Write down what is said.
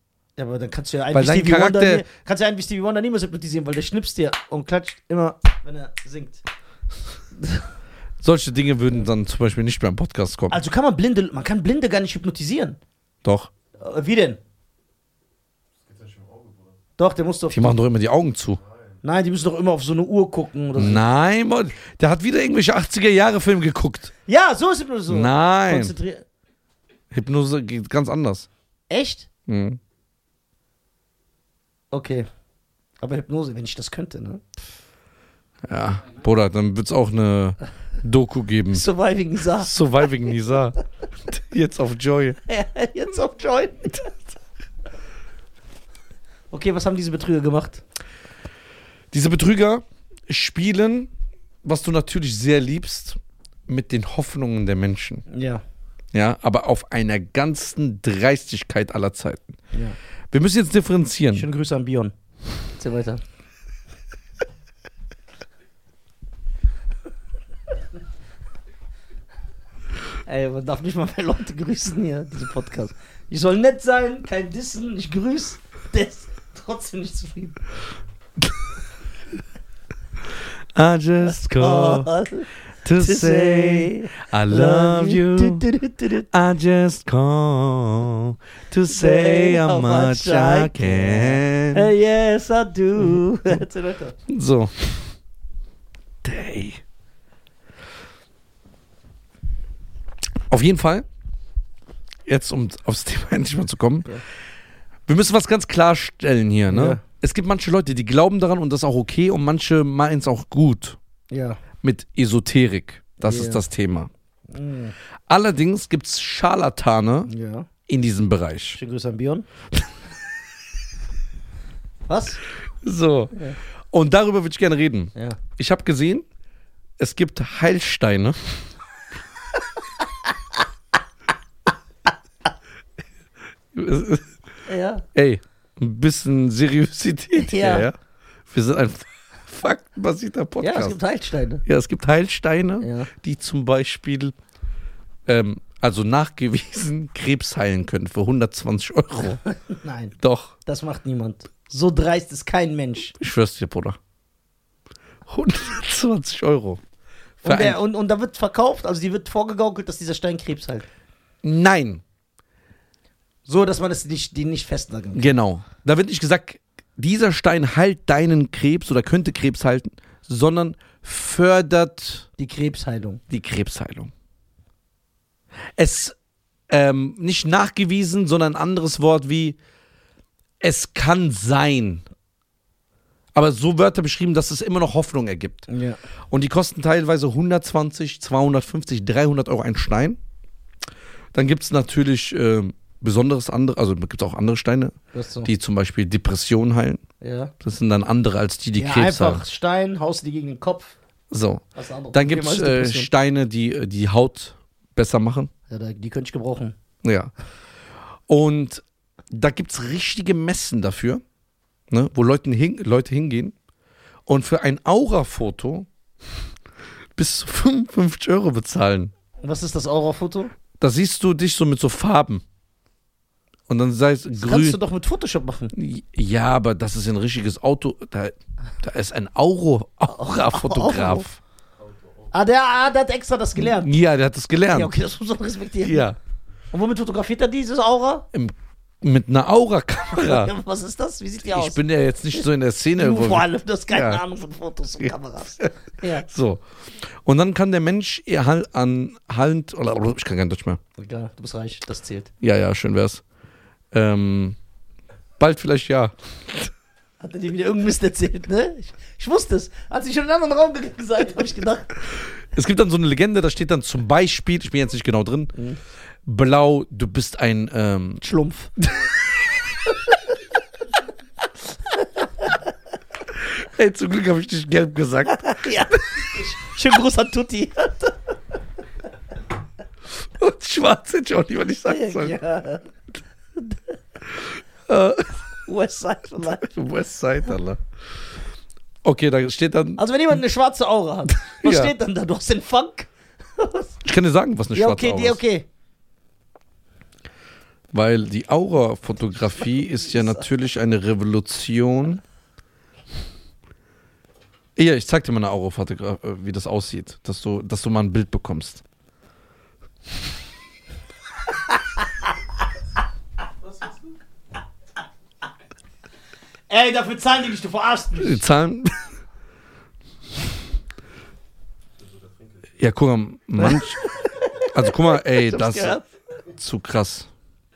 Ja, aber dann kannst du ja einen Weil wie dein Stevie Charakter- Wonder nie- kannst du ja einen wie Stevie Wonder niemals hypnotisieren, weil der schnippst dir und klatscht immer, wenn er singt. Solche Dinge würden dann zum Beispiel nicht mehr im Podcast kommen. Also kann man blinde, man kann blinde gar nicht hypnotisieren. Doch. Äh, Wie denn? Das geht ja nicht im Auge, Bruder. Doch, der muss doch. Die machen doch immer die Augen zu. Nein, die müssen doch immer auf so eine Uhr gucken oder so. Nein, Mann. Der hat wieder irgendwelche 80er-Jahre-Filme geguckt. Ja, so ist Hypnose. Nein. Konzentrier Hypnose geht ganz anders. Echt? Mhm. Okay. Aber Hypnose, wenn ich das könnte, ne? Ja, Bruder, dann wird's auch eine Doku geben. Surviving Nisa. Surviving Nisa. Jetzt auf Joy. Jetzt auf Join. okay, was haben diese Betrüger gemacht? Diese Betrüger spielen, was du natürlich sehr liebst, mit den Hoffnungen der Menschen. Ja. Ja, aber auf einer ganzen Dreistigkeit aller Zeiten. ja. Wir müssen jetzt differenzieren. Schöne Grüße an Bion. Erzähl Hm. weiter. Ey, man darf nicht mal mehr Leute grüßen hier, diese Podcast. Ich soll nett sein, kein Dissen, ich grüße, der ist trotzdem nicht zufrieden. I just call to say I love you. I just call to say how much I Mhm. can. Hey, Uh, yes, I do. Erzähl weiter. So. Day. Auf jeden Fall, jetzt um aufs Thema endlich mal zu kommen, Ja. Wir müssen was ganz klarstellen hier, ne? Ja. Es gibt manche Leute, die glauben daran und das ist auch okay und manche meinen es auch gut Ja. mit Esoterik. Das Ja. ist das Thema. Mm, Allerdings gibt es Scharlatane ja. in diesem Bereich. Schönen Grüße an Bion. Was? So. Ja. Und darüber würde ich gerne reden. Ja. Ich habe gesehen, es gibt Heilsteine. Ja. Ey, ein bisschen Seriosität Ja. hier, ja? Wir sind ein faktenbasierter Podcast. Ja, es gibt Heilsteine. Ja, es gibt Heilsteine, Ja. die zum Beispiel, ähm, also nachgewiesen, Krebs heilen können für 120 Euro. Nein, Doch, das macht niemand. So dreist ist kein Mensch. ich schwör's dir, Bruder. 120 Euro. Für Und, ein, der, und, und da wird verkauft, also die wird vorgegaukelt, dass dieser Stein Krebs heilt. nein, So, dass man es nicht, die nicht festnageln kann. genau. Da wird nicht gesagt, dieser Stein heilt deinen Krebs oder könnte Krebs halten, sondern fördert Die Krebsheilung. die Krebsheilung. Es ähm, nicht nachgewiesen, sondern ein anderes Wort wie es kann sein. Aber so Wörter beschrieben, dass es immer noch Hoffnung ergibt. Ja. Und die kosten teilweise 120, 250, 300 Euro ein Stein. Dann gibt es natürlich ähm, besonderes andere, also gibt es auch andere Steine, Das so. die zum Beispiel Depressionen heilen. ja. Das sind dann andere als die, die ja, Krebs einfach haben. Stein, haust du die gegen den Kopf. So. Was anderes. Dann gibt es Thema äh, ist Depression. Steine, die äh, die Haut besser machen. ja, da, die könnte ich gebrauchen. Ja. Und da gibt es richtige Messen dafür, ne, wo Leute, hin, Leute hingehen und für ein Aura-Foto bis zu 55 Euro bezahlen. Und was ist das Aura-Foto? Da siehst du dich so mit so Farben. Und dann sei es Das kannst du grün. doch mit Photoshop machen. Ja, aber das ist ein richtiges Auto. Da, da ist ein Auro- Aura-Fotograf. Ah, der, ah, der hat extra das gelernt. ja, der hat das gelernt. Ja, Ja, okay, das muss man respektieren. Und womit fotografiert er dieses Aura? mit einer Aura-Kamera. Ja, Was ist das? Wie sieht die aus? Ah. Ich bin ja jetzt nicht so in der Szene. du involviert. vor allem, du hast keine Ja. Ahnung von Fotos und Kameras. Ja. So. Und dann kann der Mensch ihr halt an oh, Hand oder ich kann kein Deutsch mehr. Egal, du bist reich, das zählt. Ja, ja, schön wär's. Ähm, bald vielleicht ja. Hat er dir wieder irgendeinen Mist erzählt, ne? Ich, ich wusste es. Als ich schon in einen anderen Raum gegangen seid, habe ich gedacht. Es gibt dann so eine Legende, da steht dann zum Beispiel, ich bin jetzt nicht genau drin, blau, du bist ein ähm, Schlumpf. Ey, zum Glück habe ich nicht gelb gesagt. Ja. Schönen Gruß an Tutti. Und schwarz hätte ich auch lieber nicht sagen sollen. Ja. Ja. Westside for life. Westside, Alter. Okay, da steht dann, Also wenn jemand eine schwarze Aura hat, was Ja. steht dann da? Du hast den Funk? ich kann dir sagen, was eine ja, schwarze okay, Aura die, ist. okay. Weil die Aura-Fotografie ist ja natürlich eine Revolution. Ja, ich zeig dir mal eine Aura-Fotografie, wie das aussieht, dass du, dass du mal ein Bild bekommst. Was hast du? Ey, dafür zahlen die nicht, du verarschst mich. Die Zahlen. Ja, guck mal, manch. Also guck mal, ey, das ist gehört. zu krass.